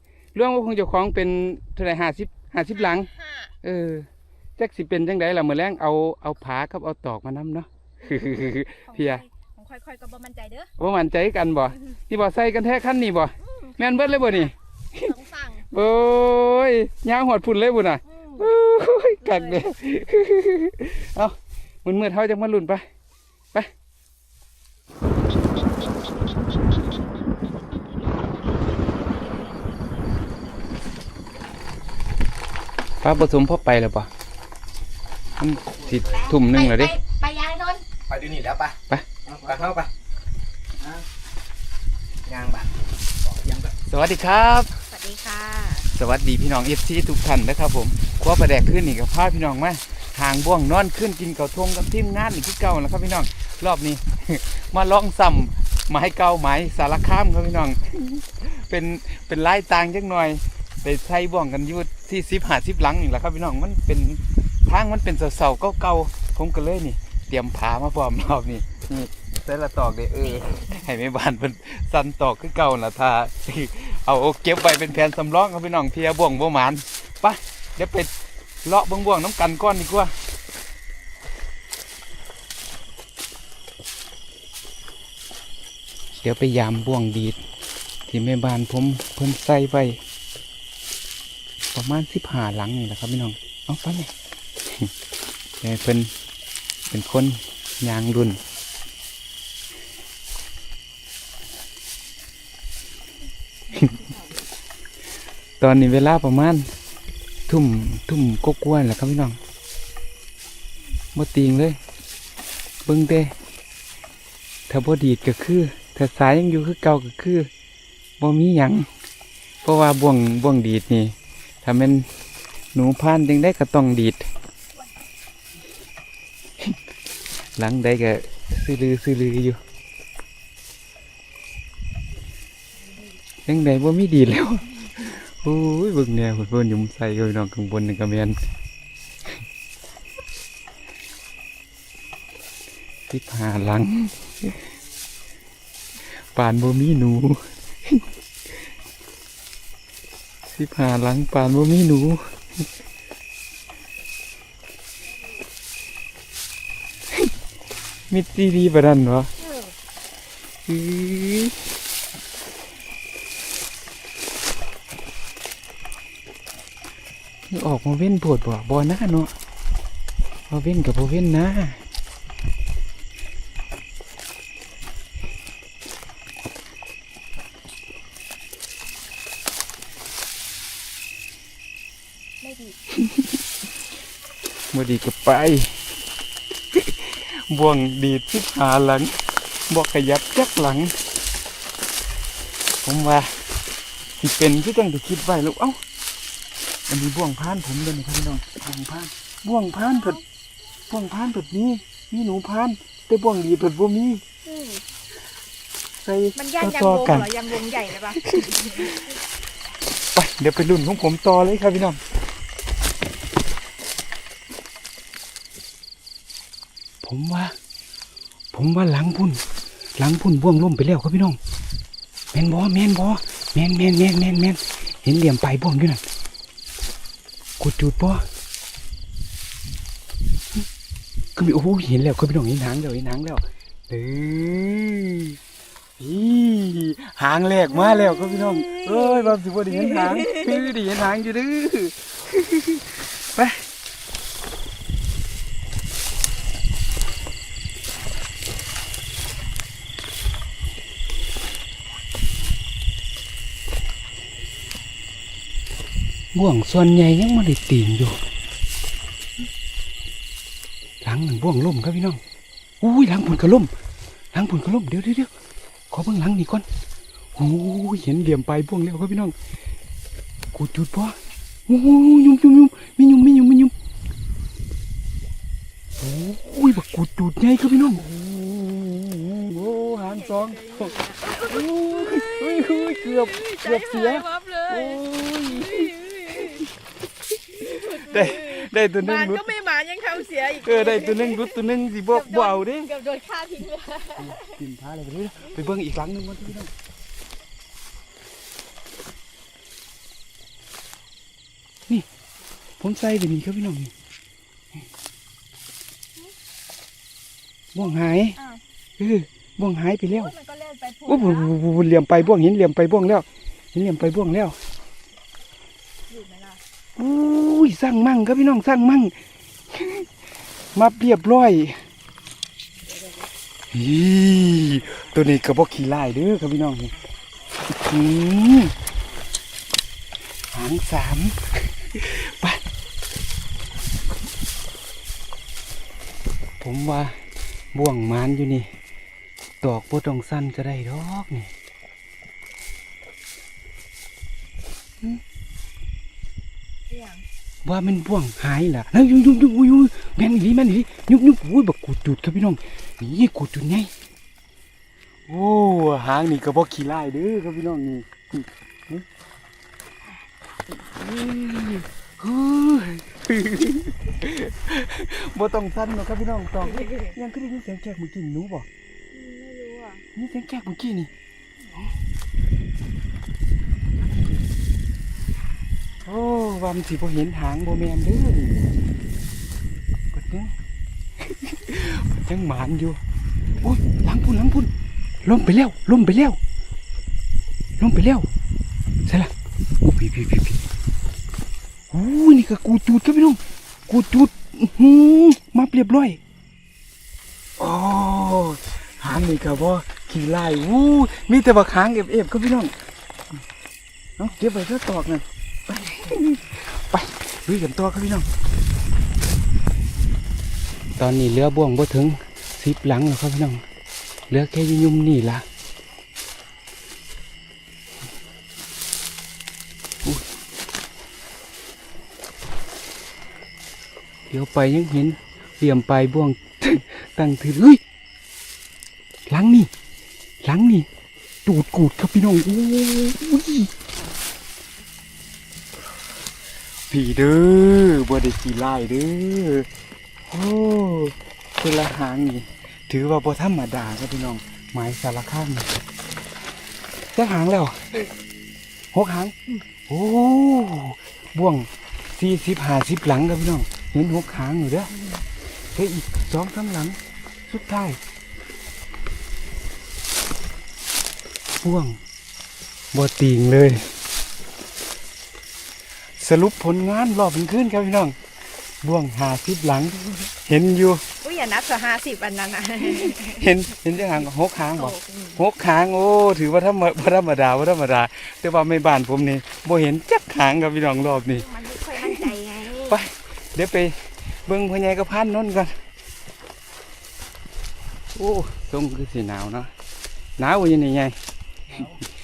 รวมว่าคงเจ้าของเป็นเท่าไหร่ห้าสิบห้าสิบหลังห้าเออจักสิเป็นจังไดล่ะมื้อแรงเอาเอาผากับเอาตอกมานํเนาะเพียของค่อยๆก็บ่มั่นใจเด้อว่ามั่นใจกันบ่นี่บ่ใส่กันแท้คันนี่บ่แม่นเบิดเลยบ่นี่สองฝั่งโอ้ยยางหอดพุ่นเลยบุญอะอืมโอ้ย กักเด้เอามือมือเท่าจะมาลุ่นไปไปป้าผสมพ่อไปแล้วปะมันสิทุ่มหนึงแล้วเดิไปไปยายนนท์ไปดูนี่แล้วไปไปเอาไปเข้าไปอะยางบัตรบอกยางบัตรสวัสดีครับ สวัสดีค่ะ สวัสดีพี่น้องเอฟซีทุกท่านนะครับผม ครัวประแดกขึ้นนี่กับพาพี่น้องมาทางบ่วงนอนขึ้นกินเกาทงกับทีมงานนี่คือเก่าแล้วครับพี่น้อง รอบนี้ มาล่องซ้ำไม้เก่าไม้สารคามครับพี่น้อง เป็นเป็นลายต่างจักหน่อยได้ใช้บ่วงกันอยู่ที่สิบหาสิบหลังนี่แหละครับพี่น้องมันเป็นทางมันเป็นเสาๆเก่าๆผมก็เลยนี่ เตรียมผามาพร้อมรอบนี้นี่แต่ละตอกเด้เออให้แม่บ้านเพิ่นสันตอกคือเก่าน่ะถ้าเอาเก็บไว้เป็นแผนสำรองครับพี่น้องเพียบ่วงบ่หมานไป เดี๋ยวไปเลาะเบิ่งบ่วงน้ำกันก้อนดีกว่าเดี๋ยวไปยามบ่วงดีด ที่แม่บ้านผมเพิ่นใส่ไว้ประมาณสิบห้าหลังนี่แหละครับพี่น้องเอาไปเลยแต่เพิ่นเป็นคนยางรุ่นตอนนี้เวลาประมาณ ทุ่มทุ่มก็กวนแหละครับพี่น้องบ่ตีงเลยเบิ่งเด้ถ้าบ่ดีดก็คือถ้าสายยังอยู่คือเก่าก็คือบ่มีหยังเพราะว่าบ่วงบ่วงดีดนี่ ถ้าแมันหนูพานจังได้ก็ต้องดีด หลังใดก็ซื้อลือซื้อลืออยู่ยังใดบ่มีดีดแล้ว อ้ยเบิ่งแนวเพิ่นยุ่มใส่กับพี่น้องข้างบนนี่ก็แม่นสิบห้าหลังป่านบ่มีหนูสิบห้าหลังป่านบ่มีหนูมิดดีดีๆปะนั่นวะเออ อื้อนี่ออกมาเว้นปวดบ่บ่หน้าเนาะมาเว้นกับบ่เว้นนะไม่ดีบ่ดีก็ไป บ่วงดีดสิบหาหลังบ่ขยับจักหลัง ผมว่าสิเป็นคือจังที่คิดไว้ลูกเอ้า อันนี้บ่วงพานผมเด้อนี่ครับพี่น้องบ่วงพานบ่วงพานเผิดบ่วงพานเผิดนี้มีหนูพาน แต่บ่วงดีดเผิดบ่มีอืมใส่มันย่างยังต่วองกันเหรอยังวงใหญ่เลยปะไปเดี๋ยวไปรุ่นของผมต่อเลยครับพี่น้องผมว่า ผมว่าหลังพุ่น หลังพุ่นบ่วงล่มไปแล้วครับพี่น้องแมนบอแมนบอแมนแมนแมนแมนแมนเห็นเหลี่ยมปลายบ่วงอยู่นั่น กดจุดบอก็มีโอ้โหเห็นแล้วก็พี่น้องเห็นหางแล้วเห็นหางแล้วเอ้ยหางแหลกมาแล้วก็พี่น้องเอ้ยบางสิบวันดีเห็นหางพี่ดีเห็นหางอยู่ดื้อไป บ่วงส่วนใหญ่ยังไม่ได้ตีนอยู่ หลังหนึ่งบ่วงล่มครับพี่น้องอุ้ยหลังผุนกระล่มหลังผุนกระล่มเดี๋ยวเดี๋ยวเดี๋ยวขอเบิ่งหลังนี่ก่อนโอ้ยเห็นเหลี่ยมปลายบ่วงแล้วครับพี่น้องกูจุดปะโอ้ยยุ่มยุ่มยุ่มมียุ่มมียุ่มมียุ่มโอ้ยบักกูจุดไงครับพี่น้องโอ้หางสองโอ้ยโอ้ยโอ้ยเกือบเกือบเสียวับเลโอ้ยย ได้ได้ตัวหนึงบานหลุด ก็ไม่หมานยังทำเสียอีกเออได้ตัวหนึงรุดตัวหนึงสิบ่บ่เอาเด้เกือบโดนฆ่าทิ้งเลยกินพาอะไรไปเรื่อยไปเบิ่งอีกหลังหนึงมันพี่น้องนี่ ผมใส่ไปนี่ครับพี่น้องนี่บ่วงหายอ้าวเออบ่วงหายไปแล้วมันก็เล่นไปพูดโอ้โหเหลี่ยมไปบ่วงเห็นเหลี่ยมไปบ่วงแล้วเห็นเหลี่ยมไปบ่วงแล้วอยู่ไหมล่ะ อุ้ยสร้างมั่งครับพี่น้องสร้างมั่งมาเรียบร้อยอีตัวนี้กระบอกขี้ลายเด้อครับพี่น้องอืมหางสามไปผมว่าบ่วงมันอยู่นี่ตอกบ่ต้องสั้นก็ได้ดอกนี่ อย่าง ว่ามันบ่วงหายล่ะนั่นยุยุยุยุยุแม่นอีหลีแม่นอีหลียุยุอุ้ยบักกูดจุดครับพี่น้องนี่กูดจุดไงโอ้หางนี่ก็บ่ขี้ลายเด้อครับพี่น้องนี่นี่นี่เฮ้ยบ่ต้องสั้นหรอกครับพี่น้องต้องยังคือได้ยินเสียงแกกเมื่อกี้นี่หนูบ่ไม่รู้อะนี่เสียงแกกเมื่อกี้นี่ โอ้ว่ามันสิบ่เห็นหางบ่แมนเด้อกดยังยังหมานอยู่โอ้ยหลังพุ่นหลังพุ่นล้มไปแล้วล้มไปแล้วล้มไปแล้วใช่ละโอ้พี่พี่พี่พี่โอ้ยนี่ก็กูจูดครับพี่น้องกูจูดหือมาเรียบร้อยโอ้หางนี่ก็บ่ขี่ไล่วู้มีแต่ว่าหางเอฟๆครับพี่น้องเอาะเก็บไว้เพื่อตอกนั่น ไปลุยกันต่อครับพี่น้อง ตอนนี้เรือบ่วงบ่ถึงสิบหลังแล้วครับพี่น้องเหลือแค่ยุ่มนี่ละเดี๋ยวไปยังเห็นเหลี่ยมปบ่วงตั้งถือเฮ้ยหลังนี่หลังนี่ ตูดกูดครับพี่น้องโอ้ย ผีเด้อบ่ได้กี่ไล่เด้อโอ้คือละหางนี่ถือว่าบ่ธรรมดาครับพี่น้องหมายสารข้ามนี่จักหางแล้วหกหางโอ้บ่วงสี่สิบห้าสิบหลังครับพี่น้องเห็นหกหางอยู่เด้อเฮ้ยอีกสองสามหลัง สุดท้ายบ่วงบ่ติงเลยส รุปผลงานรอบเป็นขึ้นครับพี่น้องบ่วงหาสิบหลัง เห็นอยู่อุ้ยอย่านับสักห้าสิบอันนั้นอะเห็นเห็นจังหางหกหางบ่หกหางโอ้ถือว่าธรรมบ่ธรรมดาบ่ธรรมดา แต่ว่าไม่บ้านผมนี่บ่เห็นจักหางครับพี่น้องรอบนี้มันไม่ค่อยมั่นใจไงไปเดี๋ยวไปเบิ่งพ่อใหญ่กับพันนนท์ก่อนโอ้ทรงคือสิหนาวเนาะหนาวอยู่นี่ไง